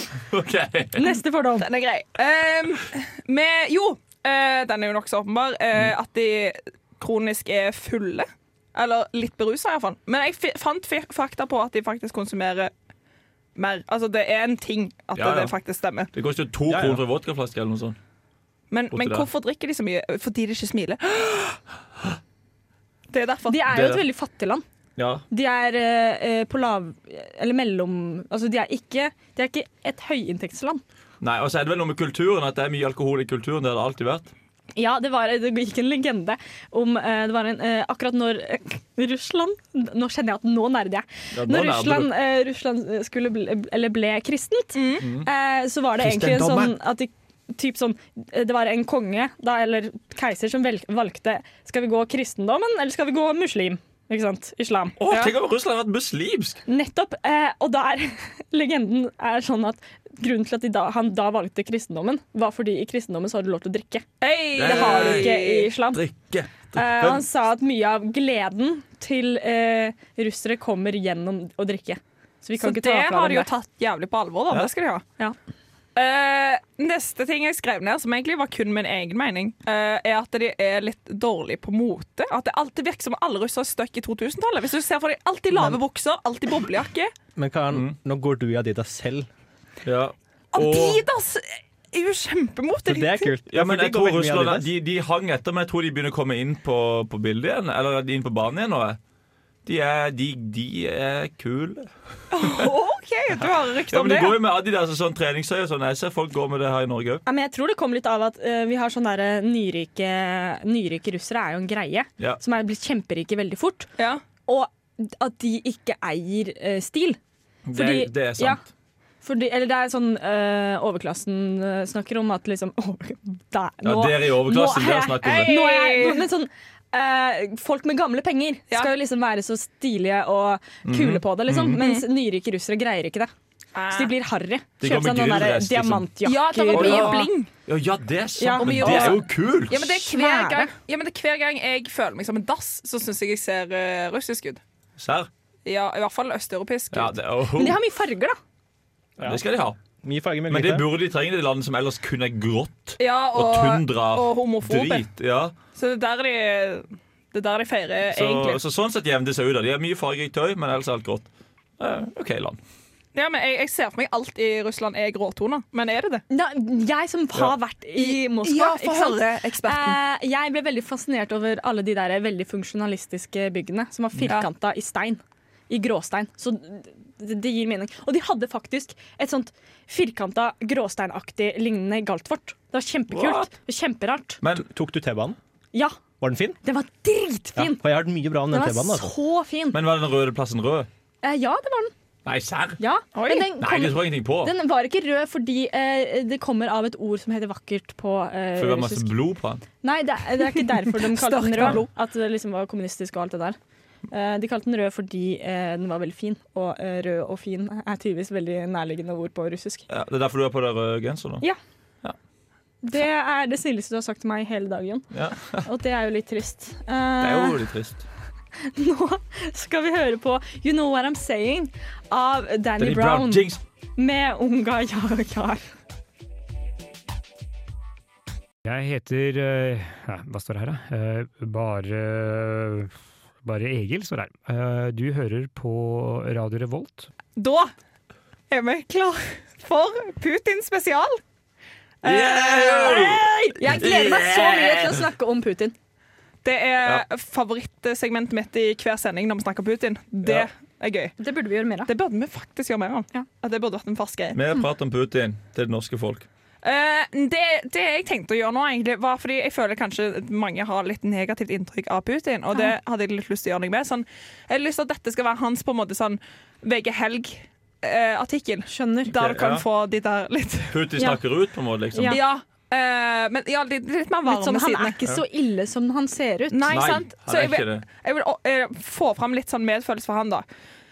OK. neste fordom. Den er grei. Ehm, med, jo, eh, den er jo nokså åpenbar. Mm. eh, at de kronisk er fulle. Eller litt berusa, iallfall. Men jeg fi- fant fi- fakta på at de faktisk konsumerer mer. Altså, det er en ting at Ja, ja. det faktisk stemmer. Det koster jo to Ja, ja. kroner for en vodkaflaske eller noe sånt. Men, men der. hvorfor drikker de så mye? Fordi de ikke smiler. Det er derfor. De er jo et veldig fattig land. Ja. De er eh, på lav Eller mellom Altså, de er ikke, de er ikke et høyinntektsland. Nei, og så er det vel noe med kulturen, at det er mye alkohol i kulturen. Det har det alltid vært. Ja, det, var, det gikk en legende om eh, Det var en eh, Akkurat når eh, Russland Nå kjenner jeg at nå nerder jeg. Ja, nå når nerder Russland, eh, Russland skulle bli, eller ble kristent, eh, så var det egentlig en sånn Kristendommen. at de Typ sånn, eh, det var en konge da, eller keiser som vel, valgte Skal vi gå kristendommen eller skal vi gå muslim. Ikke sant? Islam. Å, tenk om Russland har vært muslimsk! Nettopp. Eh, og der legenden er sånn at grunnen til at de da, han da valgte kristendommen, var fordi i kristendommen så har du lov til å drikke. Hey! Det har du ikke i islam. Eh, Drikke. og han sa at mye av gleden til eh, russere kommer gjennom å drikke. Så vi Så kan det ikke ta fra har de dem jo det. tatt jævlig på alvor, da. Det skal de ha. Ja. Eh, neste ting jeg skrev ned, som egentlig var kun min egen mening, eh, er at de er litt dårlige på mote. At det alltid virker som alle russere er stuck i 2000-tallet. Hvis du ser for deg alltid lave bukser, alltid boblejakke. Men Karen, nå går du i Adidas selv. Ja. Og, Adidas er jo kjempemote. Så det er kult. ja, men For jeg det går tror veldig mye Russland Adidas. de, de hang etter, men jeg tror de begynner å komme inn på, på bildet igjen. Eller inn på banen igjen nå. jeg. De er, de, de er kule. OK, du har rykter Ja, om men De det. går jo med Adidas og sånn treningsøy og sånn. Jeg ser folk går med det her i Norge òg. Ja, men jeg tror det kom litt av at eh, vi har sånn derre nyrike, nyrike russere er jo en greie. Ja. Som er blitt kjemperike veldig fort. Ja. Og at de ikke eier eh, stil. Det, Fordi- det er sant. Fordi, eller det er sånn eh, overklassen eh, snakker om at liksom åh, der, Ja, nå- dere i overklassen, nå er dere jeg- snakker om det. Nå er jeg, nå- men sånn, eh, folk med gamle penger Ja. skal jo liksom være så stilige og Mhm. kule på det, liksom. Mens nyrike russere greier ikke det. Så de blir harry. De Kjøper går med seg noen der grilldress, liksom. diamantjakker. Ah. Ja, det var mye Ja. bling. Ja, ja, det er sant. Ja. Men Og mye det er også- jo kult! Ja, men det er hver Svære. gang, ja, men det er hver gang jeg føler meg som en dass, så syns jeg jeg ser eh, russisk ut. Serr? Ja, I hvert fall østeuropeisk. Ja, ut. det, oh, Men de har mye farger, da. det skal de ha. Mye farge med Men det glitter. burde de trenge i land som ellers kun er grått Ja, og tundra. og homofobe. Drit. Ja. Så det er der de, det er der de feirer, Så, egentlig. så sånn sett jevner det seg ut. da. De har mye fargerikt tøy, men ellers er alt grått. Eh, OK, land. Ja, men jeg, jeg ser for meg alt i Russland er gråtoner, men er det det? Da, jeg som har vært i Moskva, ikke sant? Eh, jeg ble veldig fascinert over alle de der veldig funksjonalistiske byggene som var firkanta i stein. I gråstein. Så det, det gir mening. Og de hadde faktisk et sånt firkanta, gråsteinaktig lignende galtvort. Det var What? kjempekult. Det var kjemperart. Men Tok du T-banen? Ja, Var den fin? den var Ja, dritfin! for jeg har hørt mye bra om den Den T-banen. var Altså. så fin. Men var den røde plassen rød? Eh, ja, det var den. Nei, serr? Ja, Oi. men den, Nei, kom, det tror jeg ingenting på. den var ikke rød fordi eh, det kommer av et ord som heter vakkert på eh, For det var masse russisk. blod på den. Nei, det er, det er ikke derfor de kalte den Starkt rød. At det liksom var kommunistisk og alt det der. Eh, de kalte den rød fordi eh, den var veldig fin, og eh, rød og fin er tydeligvis veldig nærliggende ord på russisk. Ja, det er derfor du har på deg rød genser nå? Det er det snilleste du har sagt til meg i hele dag, Jon. Ja. Og det er jo litt trist. Eh, Det er jo litt trist. Nå skal vi høre på You Know What I'm Saying av Danny Danny Brown. Brown Eh. Jinx. med Unga Jagar. Jeg heter eh, ja, Hva står det her, da? Eh, Bare Bare Egil står det her. Eh, Du hører på Radio Revolt. Da er vi klar for Putin spesial. Yeah! Jeg gleder meg så mye til å snakke om Putin. Det er favorittsegmentet mitt i hver sending når vi snakker Putin. Det Ja. er gøy. Det burde vi gjøre mer av. Det burde vi faktisk gjøre mer av. At Det burde vært en fast greie. Mer prat om Putin til det norske folk. Eh, det, det jeg tenkte å gjøre nå, egentlig, var fordi jeg føler kanskje at mange har litt negativt inntrykk av Putin, og det hadde jeg litt lyst til å gjøre noe med. Sånn, jeg har lyst til at dette skal være hans på en måte sånn VG Helg-artikkel. Eh, Skjønner. der du Ok, kan ja. få de der litt Putin Ja. snakker ut, på en måte. liksom. Ja. eh, men ja, litt, litt mer varme Litt sånn, han sidene. er ikke så ille som han ser ut. Nei, Nei, sant? han Så er jeg vil, ikke det. jeg vil eh, få fram litt sånn medfølelse for han, da.